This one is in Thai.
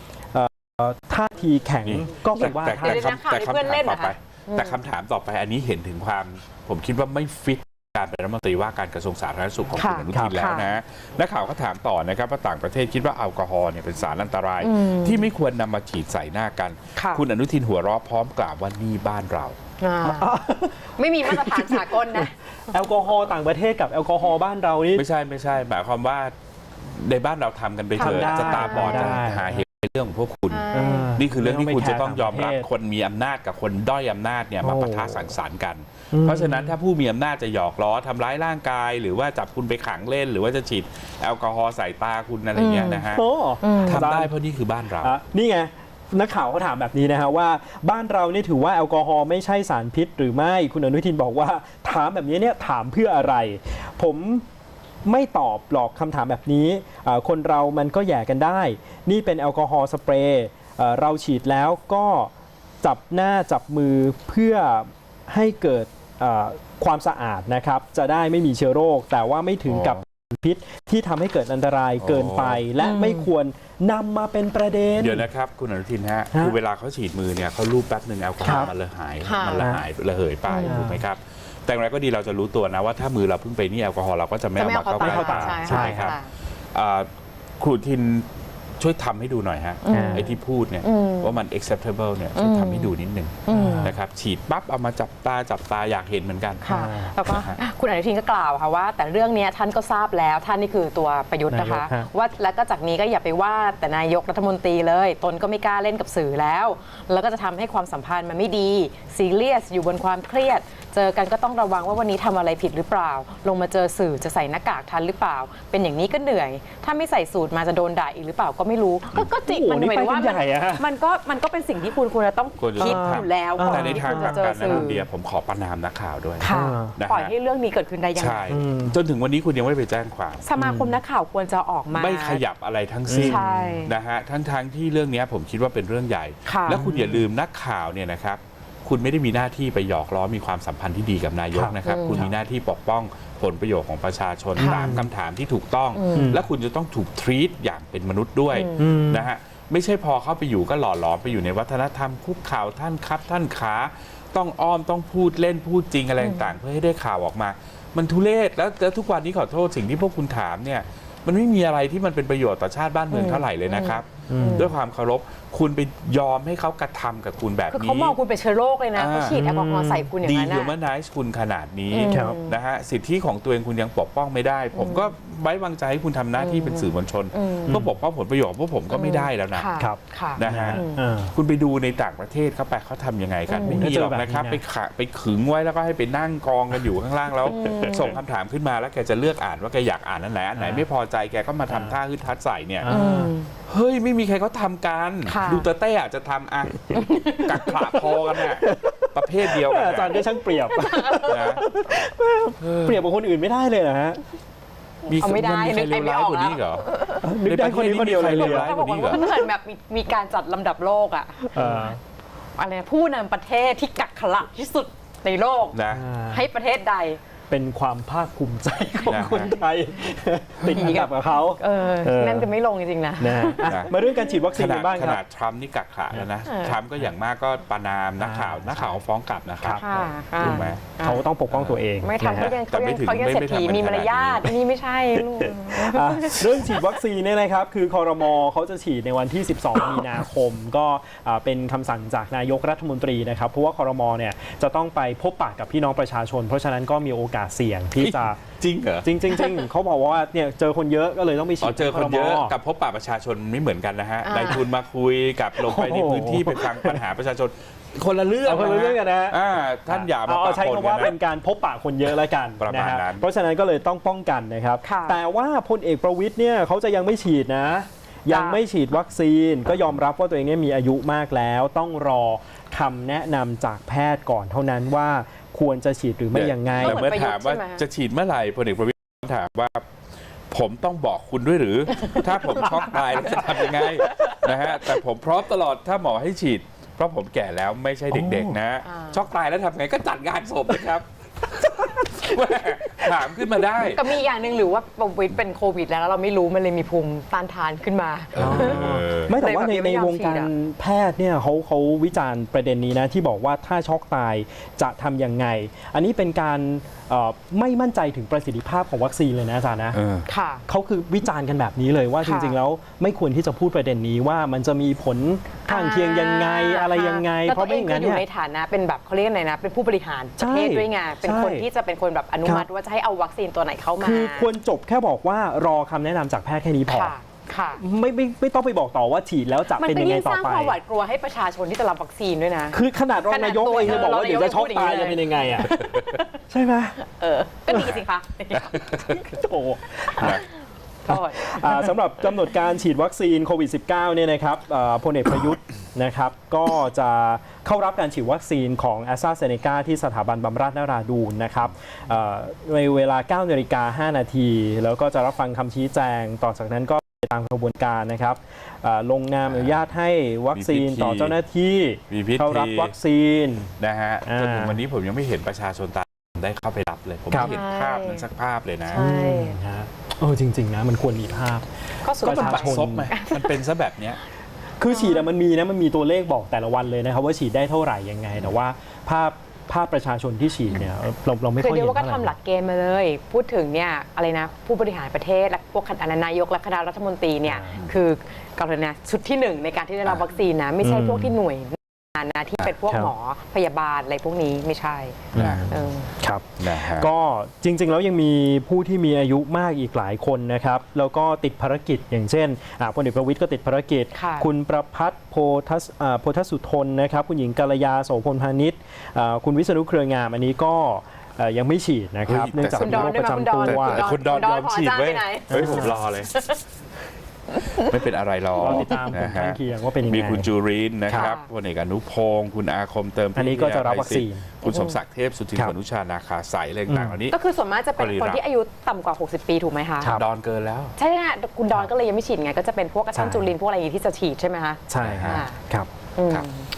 ท่าทีแข็งนี่ก็ไปว่าแต่ท่านเดี๋ยวนะคำแต่ข่าวนี้เพื่อนคำเล่ถามนต่อไปเหรอคะแต่คำถามต่อไปอันนี้เห็นถึงความ ผมคิดว่าไม่ฟิตการเป็นรัฐมนตรีว่าการกระทรวงสาธารณสุขของค่ะคุณอนุทินแล้วนะนักข่าวก็ถามต่อนะครับว่าต่างประเทศคิดว่าแอลกอฮอล์เนี่ยเป็นสารอันตรายอืมที่ไม่ควรนำมาฉีดใส่หน้ากันค่ะคุณอนุทินหัวเราะพร้อมกล่าวว่านี่บ้านเรา อ่าไม่มีมาตรฐานสากลนะ แอลกอฮอล์ต่างประเทศกับแอลกอฮอล์บ้านเรานี่ ไม่ใช่ไม่ใช่หมายความว่าในบ้านเราทำกันไปเถทำได้อะจะตาบอดจะได้หาเหตุในเรื่องของพวกคุณ ใช่เออนี่คือเรื่องที่คุณจะต้องยอมรับไแคร์คนมีอำนาจกับคนด้อยอำนาจเนี่ยมาโอ้ปะทะสังสรรค์กัน อืม เพราะฉะนั้นถ้าผู้มีอำนาจจะหยอกล้อทำร้ายร่างกาย หรือว่าจับคุณไปขังเล่น หรือว่าจะฉีดแอลกอฮอล์ใส่ตาคุณอะไรเงี้ยนะฮะโอ้ทำได้เพราะนี่คือบ้านเรา อะนี่ไง นักข่าวเขาถามแบบนี้นะฮะว่าบ้านเรานี่ถือว่าแอลกอฮอล์ไม่ใช่สารพิษหรือไม่ คุณอนุทินบอกว่าถามแบบนี้เนี่ยถามเพื่ออะไร ผม ไม่ตอบหรอกคำถามแบบนี้อ่าคนเรามันก็แหย่กันได้ นี่เป็นแอลกอฮอล์สเปรย์เอ่อเราฉีดแล้วก็จับหน้าจับมือเพื่อให้เกิดเอ่อความสะอาดนะครับ จะได้ไม่มีเชื้อโรค แต่ว่าไม่ถึงกับพิษที่ทำให้เกิดอันตรายเกินไป และอืมไม่ควรนำมาเป็นประเด็น เดี๋ยวนะครับ คุณอนุทินฮะฮะคือเวลาเขาฉีดมือเนี่ยเขาลูบแป๊บหนึ่งแอลกอฮอครัล์บมันระหายค่ะมันระหายระเหยไปอ่าถูกไหมครับ แต่อย่างไรก็ดีเราจะรู้ตัวนะว่าถ้ามือเราเพิ่งไปนี่แอลกอฮอล์เราก็จะไม่จะเอาไม่มาเอาเข้าเข้าใกตาล้ตาใช่ใช่ไหมครับค่ะ อ่าครูทินช่วยทำให้ดูหน่อยฮะอืมไอ้ที่พูดเนี่ยอืมว่ามัน acceptable เนี่ยช่วยทำให้ดูนิดหนึ่งอืม นะครับฉีดปั๊บเอามาจับตาจับตาอยากเห็นเหมือนกันค่ะอ่าแล้วก็คุณอนุทินก็กล่าวค่ะว่า แต่เรื่องเนี้ยท่านก็ทราบแล้วท่านนี่คือตัวประยุทธ์นะคะ นายกฮะ ว่าแล้วก็จากนี้ก็อย่าไปว่าแต่นายกรัฐมนตรีเลย ตนก็ไม่กล้าเล่นกับสื่อแล้ว แล้วก็จะทำให้ความสัมพันธ์มันไม่ดีซีเรียสอยู่บนความเครียด เจอกันก็ต้องระวังว่าวันนี้ทำอะไรผิดหรือเปล่า ลงมาเจอสื่อจะใส่หน้ากากทันหรือเปล่า เป็นอย่างนี้ก็เหนื่อย ถ้าไม่ใส่สูตรมาจะโดนด่าอีกหรือเปล่าก็ไม่รู้ ก็ก็จริงโอ้โหมันหมายถึงว่านี่ไปกันใหญ่อะมันมันก็มันก็เป็นสิ่งที่คุณควรจะต้องควรจะคิดต้องทำ อยู่แล้วก่อนแต่ในที่ทางคุณกจะลับเจอกันนะสื่น้อองเดียผมขอประนามนักข่าวด้วยค่ะนะฮะปล่อยให้เรื่องนี้เกิดขึ้นได้ยังไงใช่ อืม จนถึงวันนี้คุณยังไม่ไปแจ้งความ สมาคมนักข่าวควรจะออกมา ไม่ขยับอะไรทั้งสิ้นใช่นะฮะทั้งทงๆที่เรื่องเนี้ยผมคิดว่าเป็นเรื่องใหญ่ ค่ะ และคุณอย่าลืมนักข่าวเนี่ยนะครับ คุณไม่ได้มีหน้าที่ไปหยอกล้อมีความสัมพันธ์ที่ดีกับนายกครับนะครับอืมคุณมีหน้าที่ปกป้องผลประโยชน์ของประชาชนค่ะตามคำถามที่ถูกต้องอืมและคุณจะต้องถูกทรีตอย่างเป็นมนุษย์ด้วยอืมนะฮะไม่ใช่พอเข้าไปอยู่ก็หล่อหลอมไปอยู่ในวัฒนธรรมคุกข่าวท่านครับท่านขาต้องอ้อมต้องพูดเล่นพูดจริงอะไรต่างๆเพื่อให้ได้ข่าวออกมา มันทุเรศแล้วแล้วทุกวันนี้ขอโทษสิ่งที่พวกคุณถามเนี่ยมันไม่มีอะไรที่มันเป็นประโยชน์ต่อชาติบ้านเมืองเท่าไหร่เลยนะครับอืมด้วยความเคารพ คุณไปยอมให้เขากระทำกับคุณแบบคือนี้เขามองคุณเป็นเชื้อโรคเลยนะอ่าเขาฉีดแอลกอฮอล์ใส่คุณอย่างดีนั้นฮิวแมนะนไนซ์คุณขนาดนี้อืมครับนะฮะสิทธิของตัวเองคุณยังปกป้องไม่ได้ ผมก็ไว้วางใจให้คุณทำหน้าที่เป็นสื่อมวลชนอืมเพื่อปกป้องผลประโยชน์ของพวกผมก็ไม่ได้แล้วนะค่ะครับค่ะนะฮะอืมอ่าคุณไปดูในต่างประเทศเขาไปเขาทำยังไงกันอืมไม่มีหรอกนะครับก็เจอแบบนี้นะไปขะไปขึงไว้แล้วก็ให้ไปนั่งกองกันอยู่ข้างล่างแล้วส่งคำถามขึ้นมาแล้วแกจะเลือกอ่านว่าแกอยากอ่านอันไหนอันไหนไม่พอใจแกก็มาทำท่าฮึดทัดใส่เนี่ยอ่าอืมเฮ้ยไม่มีใครเขาทำกันค่ะดูเตอร์เต้อาจจะทำอะกักขระพอกันน่ะประเภทเดียวกันอาจารย์ก็ช่างเปรียบ นะเปรียบกับคนอื่นไม่ได้เลยนะฮะมีเอาไม่ได้นมีใครนึกเลวร้ายไม่ออก กว่านี้อีกเหรอนึกได้คนนี้คนเดียวเลยในเลประยเทศนี้มีใครเลวร้ายเขาบอกว่ามันเหมือนแบบมีมีการจัดลำดับโลกอะเอออะไรนะผู้นำประเทศที่กักขระที่สุดในโลก นะ ให้ประเทศใด เป็นความภาคภูมิใจของนะฮะคนไทย ติดอันดับกับเขาเออเออนั่นจะไม่ลงจริงๆนะนะฮะอะนะมาเรื่องการฉีดวัคซีขนนากัดนบ้างขคนารัดบทรัมป์นี่กักขระแล้วนะเออ ทรัมป์ก็อย่างมากก็ประนามนักข่าวนักข่าวฟ้องกลับนะครับค่ะค่ะ ถูกไหม เขาต้องปกป้องตัวเองไม่นะทำเขาฮะยังแต่เขาไม่ยังถึงเขายังไม่เศรษไม่ฐีทำมันมีมารยาทขนาดนี้อันนี่ไม่ใช่ลูก อะเรื่องฉีดวัคซีนเนี่ยนะครับ คือคอรมอเขาจะฉีดในวันที่ 12 มีนาคม ก็อ่าเป็นคำสั่งจากนายกรัฐมนตรีนะครับ เพราะว่าคอรมอเนี่ยจะต้องไปพบปะกับพี่น้องประชาชน เพราะฉะนั้นก็มีโอกาสเสี่ยงที่จะจริงเหรอจริงๆจริงๆเขาบอกว่าเนี่ยเจอคนเยอะก็เลยต้องไปฉีอ๋อดเจอคนเยอะรม กับพบปะประชาชนไม่เหมือนกันนะฮะอ่านายทุนมาคุยกับลงไปในโอ้โหพื้นที่ไปฟังปัญหาประชาชน คนละเรื่องเอาคนละเรื่องกันนะฮะ อ่าท่านอย่ามาเอาเอาใช้ปะปนคำว่ากัเป็นนการพบปะคนเยอะแล้วกันประมาณฮนั้น เพราะฉะนั้นก็เลยต้องป้องกันนะครับ ค่ะแต่ว่าพลเอกประวิทย์เนี่ยเขาจะยังไม่ฉีดนะ ยังไม่ฉีดวัคซีนก็ยอมรับว่าตัวเองเนี่ยมีอายุมากแล้ว ต้องรอคำแนะนำจากแพทย์ก่อนเท่านั้นว่า ควรจะฉีดหรือไม่ยังไงก็แต่เหมืเมื่อนอประยุทธ์ถามว่าใช่ไหมจะฉีดเมื่อไหร่พลเอกประวิตรถามว่าผมต้องบอกคุณด้วยหรือ ถ้าผมช็อกตายแล้วจะทำยังไงนะฮะแต่ผมพร้อมตลอดถ้าหมอให้ฉีด เพราะผมแก่แล้วไม่ใช่เด็กๆนะอ่าช็อกตายแล้วทำไงก็จัดงานศพนะครับ แม่ถามขึ้นมาได้ ก็มีอย่างหนึ่งหรือว่าประวิตรเป็นโควิด แล้วแล้วเราไม่รู้มันเลยมีภูมิต้านทานขึ้นมา ไม่แต่ว่าในเลยแบบในไม่ยอมวงการฉีดอะแพทย์เนี่ยเขาเขาวิจารณ์ประเด็นนี้นะ ที่บอกว่าถ้าช็อกตายจะทำยังไง อันนี้เป็นการเอ่อไม่มั่นใจถึงประสิทธิภาพของวัคซีนเลยนะอาจารย์นะ เออ ค่ะ เขาคือวิจารณ์กันแบบนี้เลยว่าจค่ะริง ๆ แล้วไม่ควรที่จะพูดประเด็นนี้ว่ามันจะมีผลข้างเคียงยังไงอะไรยังไงแล้วเพราะไม่อย่างนั้นตัวเองก็อยู่เนี่ยในฐานะเป็นแบบเขาเรียกอะไรนะ เป็นผู้บริหารประเทศใช่ด้วยไงเป็นคนใช่ ที่จะเป็นคนแบบอนุมัติว่าจะให้เอาวัคซีนตัวไหนเข้ามาคือควรจบแค่บอกว่ารอคำแนะนำจากแพทย์แค่นี้พอ ค่ะค่ะไม่ไม่ไม่ต้องไปบอกต่อว่าฉีดแล้วจะมันเป็นก็ยังไงยิ่งต่สอร้างไป ความหวาดกลัวให้ประชาชนที่จะรับวัคซีนด้วยนะ คือขนาดรองนายกเองยังบอกว่าเดี๋ยวจะช็อกตายจะเป็นยังไงอะ ใช่ไหมเออ ก็ดีสิคะโอ้โหนะโทษ อ่าสำหรับกำหนดการฉีดวัคซีนโควิด -19 เนี่ยนะครับอ่าพลเอกประยุทธ์ นะครับ ก็จะเข้ารับการฉีดวัคซีนของ a s t r a z เซ e c a ที่สถาบันบำราศนราดูนนะครับอ่าในเวลา 9นาฬิกา5นาที แล้วก็จะรับฟังคำชี้แจง ต่อจากนั้นก็ไปตามกระบวนการนะครับอ่าลงนามอนุญาตให้วัคซีนต่อเจ้าหน้าที่มีพิธีเข้ารับวัคซีนนะฮะอ่าจนถึงวันนี้ผมยังไม่เห็นประชาชนตามได้เข้าไปรับเลย ผมครับไม่เห็นภาพนั้นสักภาพเลยนะใช่ฮะเออจริง ๆ นะ มันควรมีภาพ ก็สุดก็มันประบัชาตชรนซบไหมมันเป็นซะแบบเนี้ย คือฉีดอะมันมีนะมันมีตัวเลขบอกแต่ละวันเลยนะครับว่าฉีดได้เท่าไหร่ยังไง แต่ว่าภาพภาพประชาชนที่ฉีดเนี่ยเราเราไม่คือค่อยเดียเห็วนว่าก็เท่าไหร่ทำหลักเกณฑ์มาเลย พูดถึงเนี่ยอะไรนะผู้บริหารประเทศและพวกคณะนายกและคณะรัฐมนตรีเนี่ยคือกรณีชุดที่หนึ่งในการที่ได้รับวัคซีนนะไม่ใช่พวกที่หน่วย งานนะที่เป็นพวกครับหมอพยาบาลอะไรพวกนี้ไม่ใช่นะเออ ครับ นะฮะ ก็จริงๆ แล้วยังมีผู้ที่มีอายุมากอีกหลายคนนะครับ แล้วก็ติดภารกิจอย่างเช่นอ่าพลเอกประวิทย์ก็ติดภารกิจค่ะณประพัฒน์โพทัสอ่าโพธสุทนนะครับ คุณหญิงกาลยาโสพลพาณิชย์อ่าคุณวิษณุเครืองาม อันนี้ก็เอ่อยังไม่ฉีดนะครับ เฮ้ย เนื่องจากคุณมีดอนโรคด้ปวยระไหมคุณดจำอนตัวแต่คุณดอนยอมฉีดเว้ยคุณดอนขอจ้างที่ไหน เฮ้ยผมรอเลย ไม่เป็นอะไรหรอกรอติดตามผลนะฮะข้างเคียงว่าเป็นยังไง มีคุณจูรินทร์นะคครัรับบพลเอกอนุพงศ์คุณอาคมเติมพิทอันนี้ก็จะรับวัคซีนคุณสมศักดิ์เทพสุทินครับ อนุชานาคาสายอะไรต่างๆเหล่านี้ ก็คือส่วนมากจะเป็นบริคนรักษ์ที่อายุต่ำกว่า 60 ปีถูกไหมคะครับ ดอนเกินแล้ว ใช่ไหมคุณดอนก็เลยยังไม่ฉีดไงก็จะเป็นพวกกระชั่นใช่ จุลินพวกอะไรอย่างนี้ที่จะฉีดใช่ไหมคะใช่ฮะอ่าครับอืม ครับ